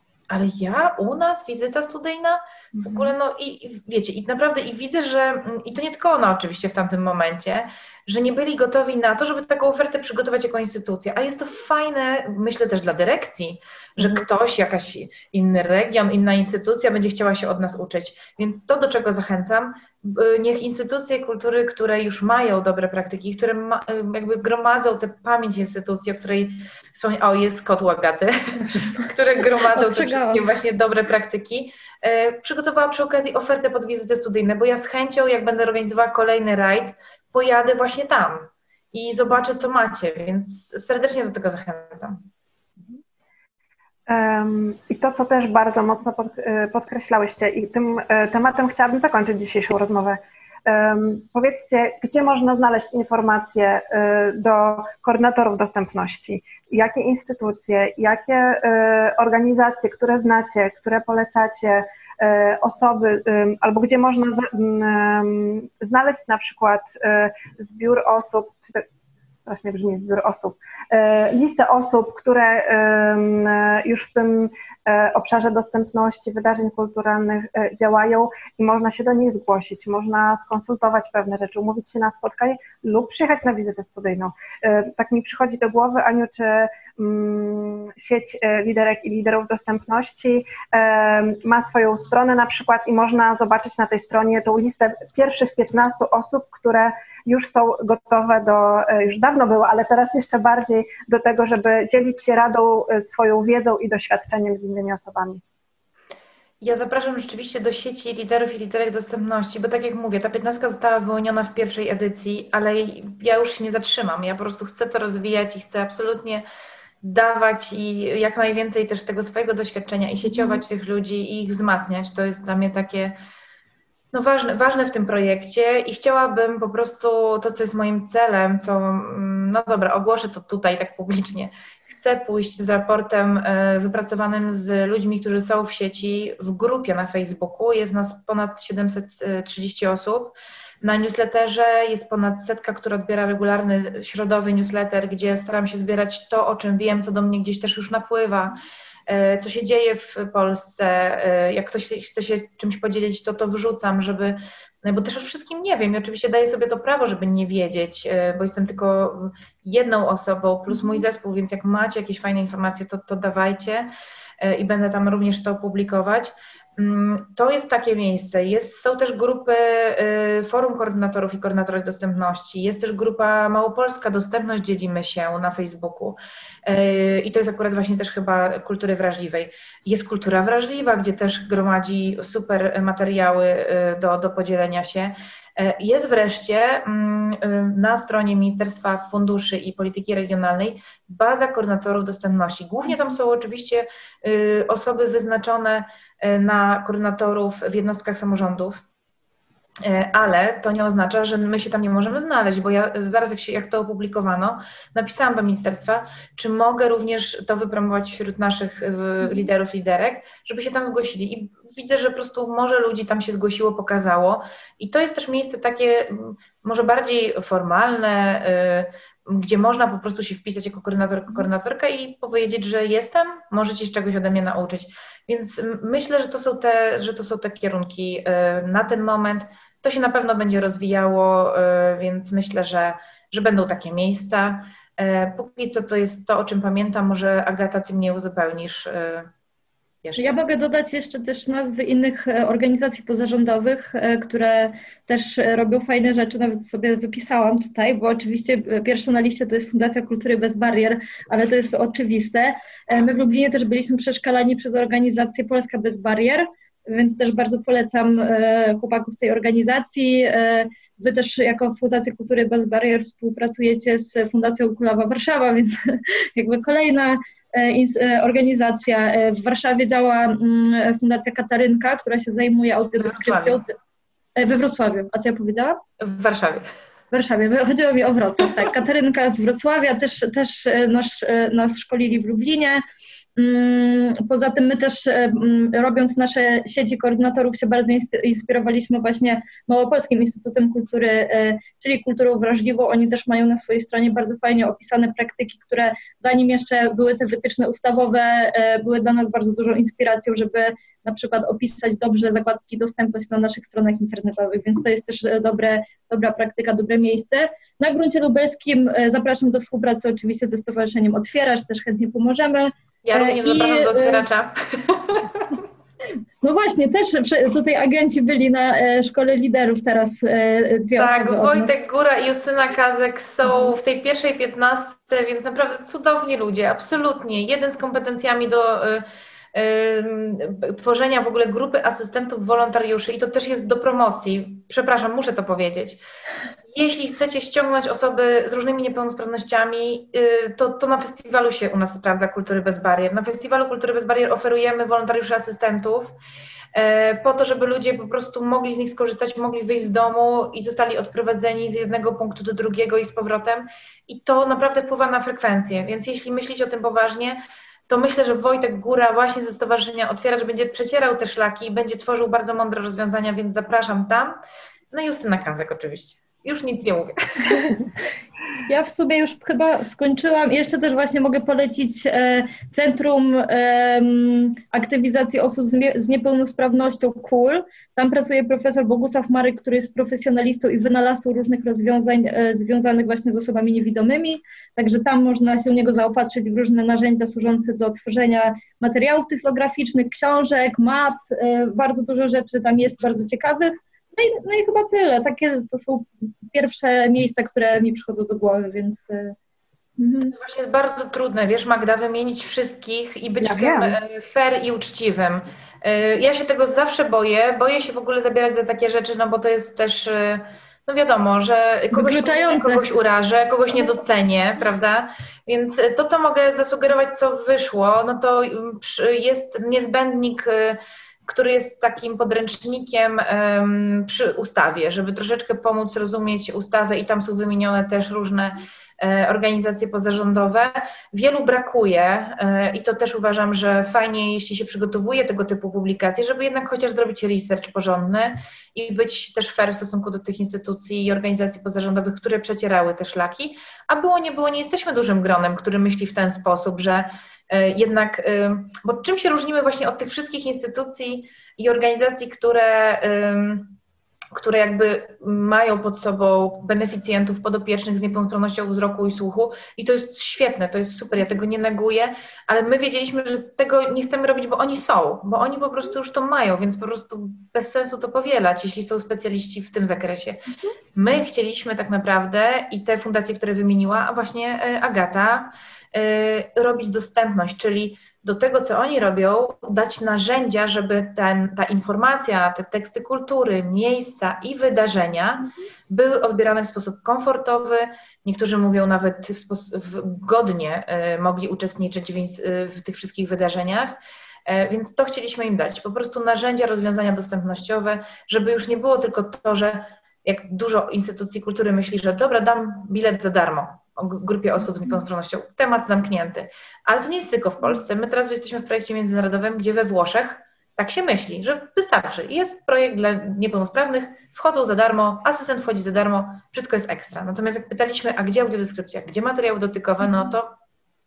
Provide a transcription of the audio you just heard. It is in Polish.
ale ja, u nas wizyta studyjna? W mhm. ogóle no i, i wiecie, i naprawdę i widzę, że mm, i to nie tylko ona oczywiście w tamtym momencie, że nie byli gotowi na to, żeby taką ofertę przygotować jako instytucja. A jest to fajne, myślę też dla dyrekcji, że mhm. ktoś, jakaś inny region, inna instytucja będzie chciała się od nas uczyć. Więc to, do czego zachęcam, niech instytucje kultury, które już mają dobre praktyki, które ma, jakby gromadzą tę pamięć instytucji, o której są, o jest kot łagaty, które gromadzą te wszystkie właśnie dobre praktyki, przygotowała przy okazji ofertę pod wizyty studyjne, bo ja z chęcią, jak będę organizowała kolejny rajd, pojadę właśnie tam i zobaczę, co macie, więc serdecznie do tego zachęcam. I to, co też bardzo mocno e, podkreślałyście, i tym e, tematem chciałabym zakończyć dzisiejszą rozmowę. Powiedzcie, gdzie można znaleźć informacje e, do koordynatorów dostępności? Jakie instytucje, jakie organizacje, które znacie, które polecacie, osoby, albo gdzie można znaleźć na przykład zbiór osób, strasznie brzmi zbiór osób, e, listę osób, które już w tym e, obszarze dostępności wydarzeń kulturalnych e, działają i można się do nich zgłosić, można skonsultować pewne rzeczy, umówić się na spotkanie lub przyjechać na wizytę studyjną. Tak mi przychodzi do głowy, Aniu, czy sieć liderek i liderów dostępności ma swoją stronę na przykład i można zobaczyć na tej stronie tą listę pierwszych 15 osób, które już są gotowe do, e, już dawno były, ale teraz jeszcze bardziej do tego, żeby dzielić się radą, e, swoją wiedzą i doświadczeniem z innymi osobami. Ja zapraszam rzeczywiście do sieci liderów i liderek dostępności, bo tak jak mówię, ta 15 została wyłoniona w pierwszej edycji, ale ja już się nie zatrzymam. Ja po prostu chcę to rozwijać i chcę absolutnie dawać i jak najwięcej też tego swojego doświadczenia i sieciować mm. tych ludzi i ich wzmacniać. To jest dla mnie takie no ważne, ważne w tym projekcie i chciałabym po prostu to, co jest moim celem, co, mm, no dobra, ogłoszę to tutaj tak publicznie. Chcę pójść z raportem e, wypracowanym z ludźmi, którzy są w sieci, w grupie na Facebooku. Jest nas ponad 730 osób. Na newsletterze jest ponad setka, która odbiera regularny środowy newsletter, gdzie staram się zbierać to, o czym wiem, co do mnie gdzieś też już napływa E, co się dzieje w Polsce. E, jak ktoś chce się czymś podzielić, to to wrzucam, żeby, no bo też o wszystkim nie wiem i oczywiście daję sobie to prawo, żeby nie wiedzieć, bo jestem tylko jedną osobą plus mój mhm. zespół, więc jak macie jakieś fajne informacje, to, to dawajcie i będę tam również to publikować. Mm, to jest takie miejsce. Jest, są też grupy y, Forum Koordynatorów i Koordynatorek Dostępności. Jest też grupa Małopolska Dostępność Dzielimy się na Facebooku. Y, I to jest akurat właśnie też chyba kultury wrażliwej. Jest kultura wrażliwa, gdzie też gromadzi super materiały y, do, do podzielenia się. Jest wreszcie mm, na stronie Ministerstwa Funduszy i Polityki Regionalnej baza koordynatorów dostępności. Głównie tam są oczywiście osoby wyznaczone E, na koordynatorów w jednostkach samorządów, e, ale to nie oznacza, że my się tam nie możemy znaleźć, bo ja zaraz jak, się, jak to opublikowano, napisałam do ministerstwa, czy mogę również to wypromować wśród naszych e, liderów, liderek, żeby się tam zgłosili. I widzę, że po prostu może ludzi tam się zgłosiło, pokazało. I to jest też miejsce takie może bardziej formalne, gdzie można po prostu się wpisać jako koordynator, koordynatorka i powiedzieć, że jestem, możecie się czegoś ode mnie nauczyć. Więc myślę, że to są te, że to są te kierunki e, na ten moment. To się na pewno będzie rozwijało, e, więc myślę, że, że będą takie miejsca. E, póki co to jest to, o czym pamiętam, może Agata, ty mnie uzupełnisz jeszcze. Ja mogę dodać jeszcze też nazwy innych e, organizacji pozarządowych, e, które też e, robią fajne rzeczy, nawet sobie wypisałam tutaj, bo oczywiście pierwsza na liście to jest Fundacja Kultury Bez Barier, ale to jest oczywiste. My w Lublinie też byliśmy przeszkalani przez organizację Polska Bez Barier, więc też bardzo polecam chłopaków tej organizacji. Wy też jako Fundacja Kultury Bez Barier współpracujecie z Fundacją Kulawa Warszawa, więc jakby kolejna E, e, organizacja. E, w Warszawie działa mm, Fundacja Katarynka, która się zajmuje audiodeskrypcją. We Wrocławiu. A co ja powiedziałam? W Warszawie. W Warszawie. Chodziło mi o Wrocław, tak. Katarynka z Wrocławia też, też nas, nas szkolili w Lublinie. Mm, poza tym my też, e, robiąc nasze sieci koordynatorów, się bardzo inspirowaliśmy właśnie Małopolskim Instytutem Kultury, e, czyli kulturą wrażliwą. Oni też mają na swojej stronie bardzo fajnie opisane praktyki, które zanim jeszcze były te wytyczne ustawowe, e, były dla nas bardzo dużą inspiracją, żeby na przykład opisać dobrze zakładki dostępność na naszych stronach internetowych, więc to jest też dobre, dobra praktyka, dobre miejsce. Na gruncie lubelskim zapraszam do współpracy oczywiście ze Stowarzyszeniem Otwierasz, też chętnie pomożemy. Ja również I, zapraszam do otwieracza. No właśnie, też tutaj agenci byli na e, szkole liderów teraz e, dwie Tak, Wojtek Góra i Justyna Kazek są w tej pierwszej piętnastce, więc naprawdę cudowni ludzie, absolutnie. Jeden z kompetencjami do y, y, tworzenia w ogóle grupy asystentów wolontariuszy i to też jest do promocji. Przepraszam, muszę to powiedzieć. Jeśli chcecie ściągnąć osoby z różnymi niepełnosprawnościami, y, to, to na festiwalu się u nas sprawdza Kultury Bez Barier. Na festiwalu Kultury Bez Barier oferujemy wolontariuszy asystentów y, po to, żeby ludzie po prostu mogli z nich skorzystać, mogli wyjść z domu i zostali odprowadzeni z jednego punktu do drugiego i z powrotem. I to naprawdę wpływa na frekwencję. Więc jeśli myślicie o tym poważnie, to myślę, że Wojtek Góra właśnie ze Stowarzyszenia Otwieracz będzie przecierał te szlaki i będzie tworzył bardzo mądre rozwiązania, więc zapraszam tam. No i Justyna Kazek oczywiście. Już nic nie mówię. Ja w sumie już chyba skończyłam. Jeszcze też właśnie mogę polecić e, Centrum Aktywizacji Osób z Niepełnosprawnością KUL. Tam pracuje profesor Bogusław Maryk, który jest profesjonalistą i wynalazcą różnych rozwiązań e, związanych właśnie z osobami niewidomymi. Także tam można się u niego zaopatrzyć w różne narzędzia służące do tworzenia materiałów tyflograficznych, książek, map. E, bardzo dużo rzeczy tam jest bardzo ciekawych. No i, no i chyba tyle. Takie to są pierwsze miejsca, które mi przychodzą do głowy, więc. E, mhm. To właśnie jest bardzo trudne, wiesz, Magda, wymienić wszystkich i być ja w tym e, fair i uczciwym. E, ja się tego zawsze boję. Boję się w ogóle zabierać za takie rzeczy, no bo to jest też, no wiadomo, że kogoś, kogoś urażę, kogoś nie docenię, prawda? Więc to, co mogę zasugerować, co wyszło, no to mm, jest niezbędnik który jest takim podręcznikiem przy ustawie, żeby troszeczkę pomóc rozumieć ustawę i tam są wymienione też różne e, organizacje pozarządowe. Wielu brakuje e, i to też uważam, że fajnie, jeśli się przygotowuje tego typu publikacje, żeby jednak chociaż zrobić research porządny i być też fair w stosunku do tych instytucji i organizacji pozarządowych, które przecierały te szlaki. A było, nie było, nie jesteśmy dużym gronem, który myśli w ten sposób, że jednak, e, bo czym się różnimy właśnie od tych wszystkich instytucji i organizacji, które, które jakby mają pod sobą beneficjentów podopiecznych z niepełnosprawnością wzroku i słuchu i to jest świetne, to jest super, ja tego nie neguję, ale my wiedzieliśmy, że tego nie chcemy robić, bo oni są, bo oni po prostu już to mają, więc po prostu bez sensu to powielać, jeśli są specjaliści w tym zakresie. My chcieliśmy tak naprawdę i te fundacje, które wymieniła, a właśnie e, Agata, e, robić dostępność, czyli do tego, co oni robią, dać narzędzia, żeby ten, ta informacja, te teksty kultury, miejsca i wydarzenia były odbierane w sposób komfortowy. Niektórzy mówią nawet w sposób godnie y, mogli uczestniczyć w, y, w tych wszystkich wydarzeniach. E, więc to chcieliśmy im dać. Po prostu narzędzia, rozwiązania dostępnościowe, żeby już nie było tylko to, że jak dużo instytucji kultury myśli, że dobra, dam bilet za darmo grupie osób z niepełnosprawnością, temat zamknięty. Ale to nie jest tylko w Polsce. My teraz jesteśmy w projekcie międzynarodowym, gdzie we Włoszech tak się myśli, że wystarczy. Jest projekt dla niepełnosprawnych, wchodzą za darmo, asystent wchodzi za darmo, wszystko jest ekstra. Natomiast jak pytaliśmy, a gdzie audiodeskrypcja, gdzie materiały dotykowe, no to